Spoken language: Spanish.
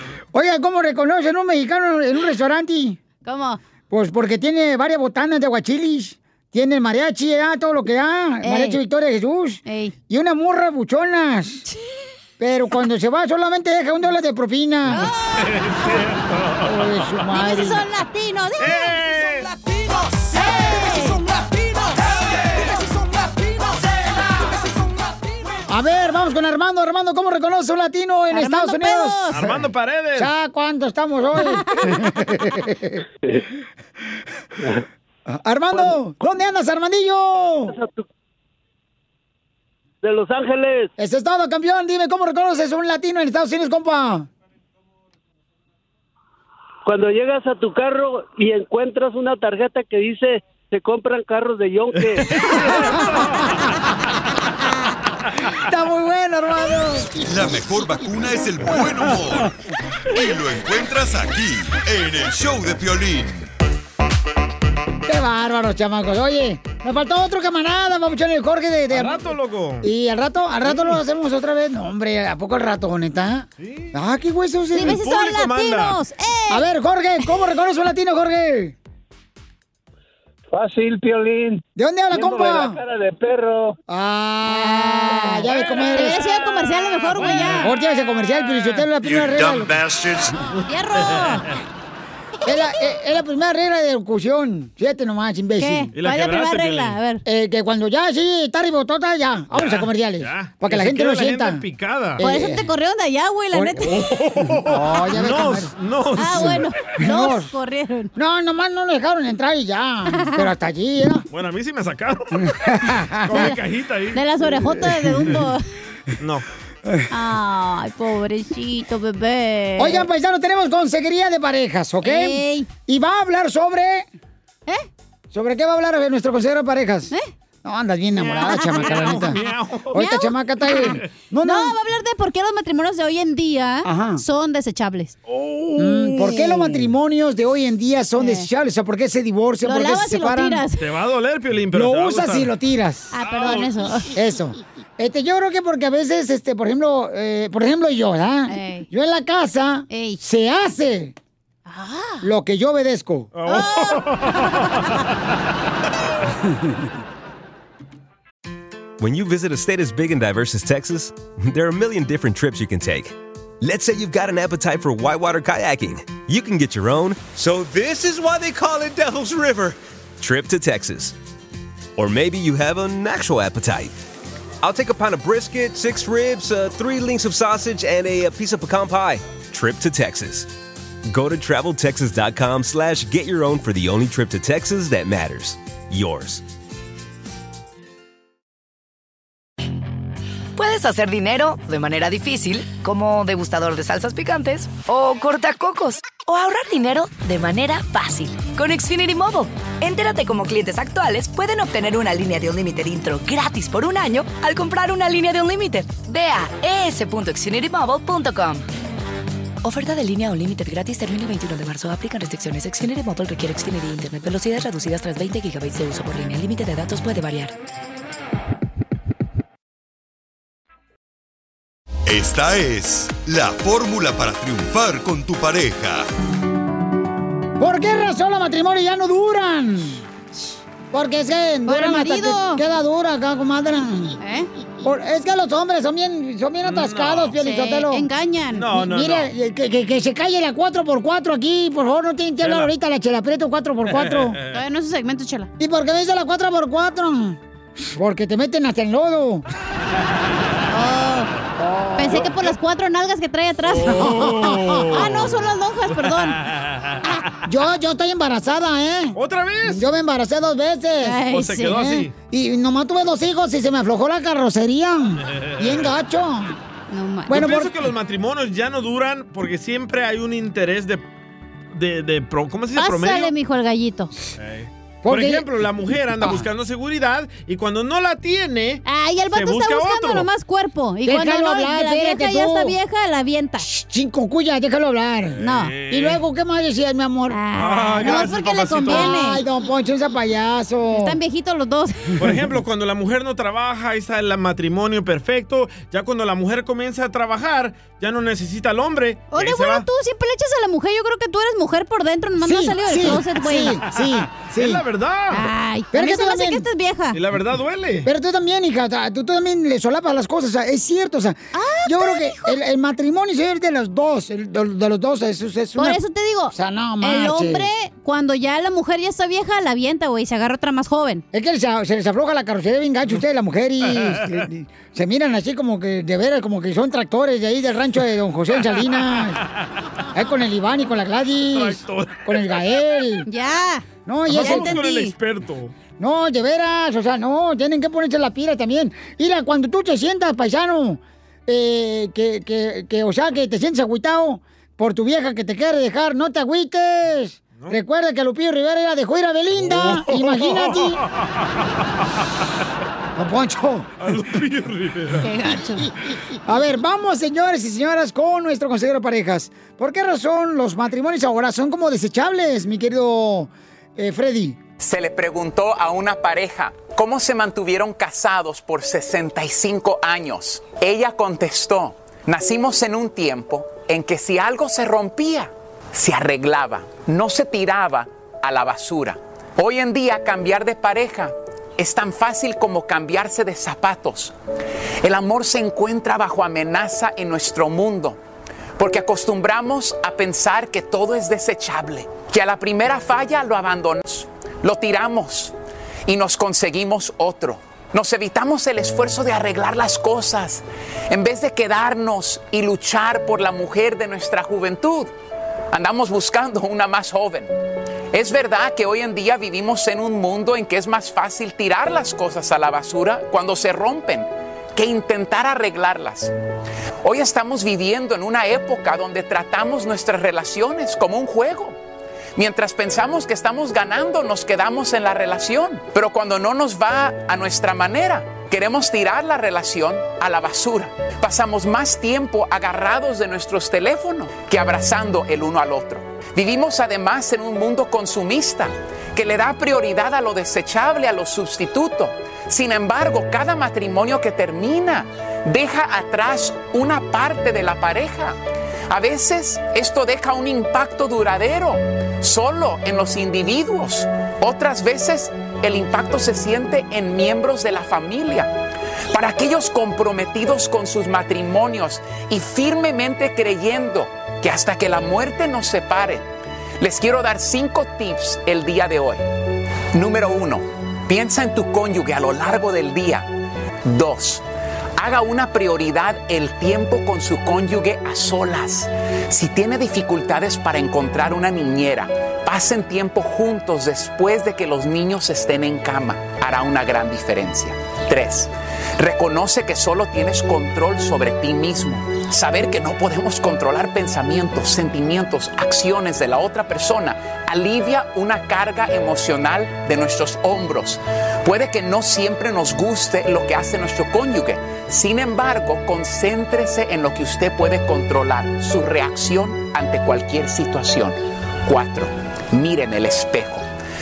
Oiga, ¿cómo reconocen un mexicano en un restaurante? ¿Cómo? Pues porque tiene varias botanas de aguachilis. Tiene el mariachi, ah, todo lo que da. Ey. mariachi Victoria de Jesús. Ey. Y unas morras buchonas. Pero cuando se va solamente deja un dólar de propina. De su Dime madre. si son latinos. ¡Eh! Vamos con Armando. Armando, ¿cómo reconoce un latino en Armando Estados Unidos? Pedos. Armando Paredes. ¿Ya cuánto estamos hoy? Armando, ¿dónde andas, Armandillo? De Los Ángeles. Eso es todo, campeón. Dime, ¿cómo reconoces un latino en Estados Unidos, compa? Cuando llegas a tu carro y encuentras una tarjeta que dice se compran carros de yonque. Está muy bueno, hermano. La mejor vacuna es el buen humor. Y lo encuentras aquí, en el show de Piolín. Qué bárbaros, chamacos. Oye, me faltó otro camarada, vamos el Jorge de... de- Al rato, loco. Y al rato, al rato lo hacemos otra vez. No, hombre, ¿a poco al rato, neta? Sí. Ah, qué huesos. Dime eh. si son público manda. latinos. ¡Eh! A ver, Jorge, ¿cómo reconoce un latino, Jorge? Fácil, Piolín. ¿De dónde habla, Viéndole la compa? cara de perro. Ah, ya ves cómo Te eres. sido comercial a lo mejor, güey, ya. Vas a comercial, pero si usted es la primera regla. ¡Fierro! Es la, es- es la primera regla de locución. Fíjate nomás, imbécil. ¿Qué? Y la ¿Cuál es la primera regla? A ver. Eh, que cuando ya sí está ribotota, ya. Vamos a comerciales. Ya. Para que la gente lo sienta. gente picada. Por Eh, eso te corrieron de allá, güey, la Por- neta. Oh, ya Nos, nos. Ah, bueno. Nos. Nos corrieron. No, nomás no lo dejaron entrar y ya. Pero hasta allí, ¿ya? Bueno, a mí sí me sacaron. Con mi cajita ahí. De las orejotas de Dumbo. No. Ay, pobrecito bebé. Oigan, paisano, tenemos consejería de parejas, ¿ok? Ey. Y va a hablar sobre... ¿Eh? ¿Sobre qué va a hablar nuestro consejero de parejas? ¿Eh? No, andas bien enamorada, chamaca, la neta. Ahorita, chamaca, está ahí. No, No, no. va a hablar de por qué los matrimonios de hoy en día Ajá. son desechables. Mm, ¿Por qué los matrimonios de hoy en día son Eh. desechables? O sea, ¿por qué se divorcian? Lo ¿Por qué se y lo separan? tiras. Te va a doler, Piolín, pero Lo usas y lo tiras. Ah, perdón, eso. Eso. Este, yo creo que porque a veces, este, por ejemplo, eh, por ejemplo yo, ¿verdad? Ey. Yo en la casa Ey. se hace Ah. lo que yo obedezco. Oh. When you visit a state as big and diverse as Texas, there are a million different trips you can take. Let's say you've got an appetite for whitewater kayaking. You can get your own. So, this is why they call it Devil's River. Trip to Texas. Or maybe you have an actual appetite. I'll take a pound of brisket, six ribs, uh, three links of sausage, and a, a piece of pecan pie. Trip to Texas. Go to traveltexas.com slash get your own for the only trip to Texas that matters. Yours. Puedes hacer dinero de manera difícil, como degustador de salsas picantes, o cortacocos, o ahorrar dinero de manera fácil con Xfinity Mobile. Entérate cómo clientes actuales pueden obtener una línea de Unlimited intro gratis por un año al comprar una línea de Unlimited. Ve a es.xfinitymobile.com. Oferta de línea Unlimited gratis termina el 21 de marzo. Aplican restricciones. Xfinity Mobile requiere Xfinity Internet. Velocidades reducidas tras 20 GB de uso por línea. El límite de datos puede variar. Esta es la fórmula para triunfar con tu pareja. ¿Por qué razón los matrimonios ya no duran? Porque es que Por el duran hasta marido. que queda dura acá, comadre. ¿Eh? Por- es que los hombres son bien, son bien atascados, No. Se engañan. No, no, Mire, Que, que- que se calle la 4x4 aquí, por favor, no tienen que hablar Chela. ahorita la chela prieto 4x4. Todavía no es su segmento, chela. ¿Y por qué me dice la 4x4? Porque te meten hasta el lodo. Pensé que por las cuatro nalgas que trae atrás. Oh. ah, no, son las lonjas, perdón. Yo, yo estoy embarazada, ¿eh? ¿Otra vez? Yo me embaracé dos veces. Ay, ¿O se quedó así? Y nomás tuve dos hijos y se me aflojó la carrocería. Bien gacho. No. Bueno, Yo pienso por- que los matrimonios ya no duran porque siempre hay un interés de. de, de pro- ¿Cómo se dice? Promedio. Pásale, mijo, el gallito. Por ejemplo, la mujer anda buscando seguridad y cuando no la tiene. Ay, el se vato está busca buscando otro. nomás cuerpo. Y Déjalo cuando no, hablar, la vieja ya está vieja, la avienta. Cinco cuyas, déjalo hablar. No. Y luego, ¿qué más decías, mi amor? Ah, no, gracias, porque le conviene. Ay, don Poncho, ese payaso. Están viejitos los dos. Por ejemplo, cuando la mujer no trabaja, ahí está el matrimonio perfecto. Ya cuando la mujer comienza a trabajar, ya no necesita al hombre. Oye, se bueno, va. tú siempre le echas a la mujer. Yo creo que tú eres mujer por dentro, nomás no has salido del sí, closet, güey. sí, sí, sí. Es la verdad. Ay, Pero a mí que se tú me hace que esta es vieja. Y la verdad duele. Pero tú también, hija, o sea, tú, tú también le solapas las cosas, o sea, es cierto, o sea, Ah, yo creo que el, el matrimonio es de los dos, el- de, de los dos, es, es Por una- eso te digo, O sea, no el marches. hombre, cuando ya la mujer ya está vieja, la avienta, güey, se agarra otra más joven. Es que se, se les afloja la carrocería bien gacho ustedes, la mujer, y se miran así como que, de veras, como que son tractores de ahí del rancho de don José en Salinas. Ahí con el Iván y con la Gladys. Tractor. Con el Gael. Ya. No, y Mejor ese... vamos con el experto. No, de veras, o sea, no, tienen que ponerse la pila también. Mira, cuando tú te sientas, paisano, eh, que, que, que, o sea, que te sientes agüitado por tu vieja que te quiere dejar, no te agüites. Recuerda que Lupillo Rivera era dejó ir a Belinda, Oh. imagínate. Don Poncho. A Lupillo Rivera. Qué gacho. A ver, vamos, señores y señoras, con nuestro consejero de parejas. ¿Por qué razón los matrimonios ahora son como desechables, mi querido eh, Freddy? Se le preguntó a una pareja cómo se mantuvieron casados por 65 años. Ella contestó, nacimos en un tiempo en que si algo se rompía, se arreglaba, no se tiraba a la basura. Hoy en día cambiar de pareja es tan fácil como cambiarse de zapatos. El amor se encuentra bajo amenaza en nuestro mundo porque acostumbramos a pensar que todo es desechable, que a la primera falla lo abandonamos, lo tiramos y nos conseguimos otro. Nos evitamos el esfuerzo de arreglar las cosas en vez de quedarnos y luchar por la mujer de nuestra juventud. Andamos buscando una más joven. Es verdad que hoy en día vivimos en un mundo en que es más fácil tirar las cosas a la basura cuando se rompen que intentar arreglarlas. Hoy estamos viviendo en una época donde tratamos nuestras relaciones como un juego. Mientras pensamos que estamos ganando, nos quedamos en la relación. Pero cuando no nos va a nuestra manera, queremos tirar la relación a la basura. Pasamos más tiempo agarrados de nuestros teléfonos que abrazando el uno al otro. Vivimos además en un mundo consumista que le da prioridad a lo desechable, a lo sustituto. Sin embargo, cada matrimonio que termina deja atrás una parte de la pareja. A veces esto deja un impacto duradero solo en los individuos. Otras veces el impacto se siente en miembros de la familia. Para aquellos comprometidos con sus matrimonios y firmemente creyendo que hasta que la muerte nos separe, les quiero dar cinco tips el día de hoy. Número uno, piensa en tu cónyuge a lo largo del día. Dos, haga una prioridad el tiempo con su cónyuge a solas. Si tiene dificultades para encontrar una niñera, pasen tiempo juntos después de que los niños estén en cama. Hará una gran diferencia. Tres, reconoce que solo tienes control sobre ti mismo. Saber que no podemos controlar pensamientos, sentimientos, acciones de la otra persona alivia una carga emocional de nuestros hombros. Puede que no siempre nos guste lo que hace nuestro cónyuge. Sin embargo, concéntrese en lo que usted puede controlar, su reacción ante cualquier situación. Cuatro, miren el espejo.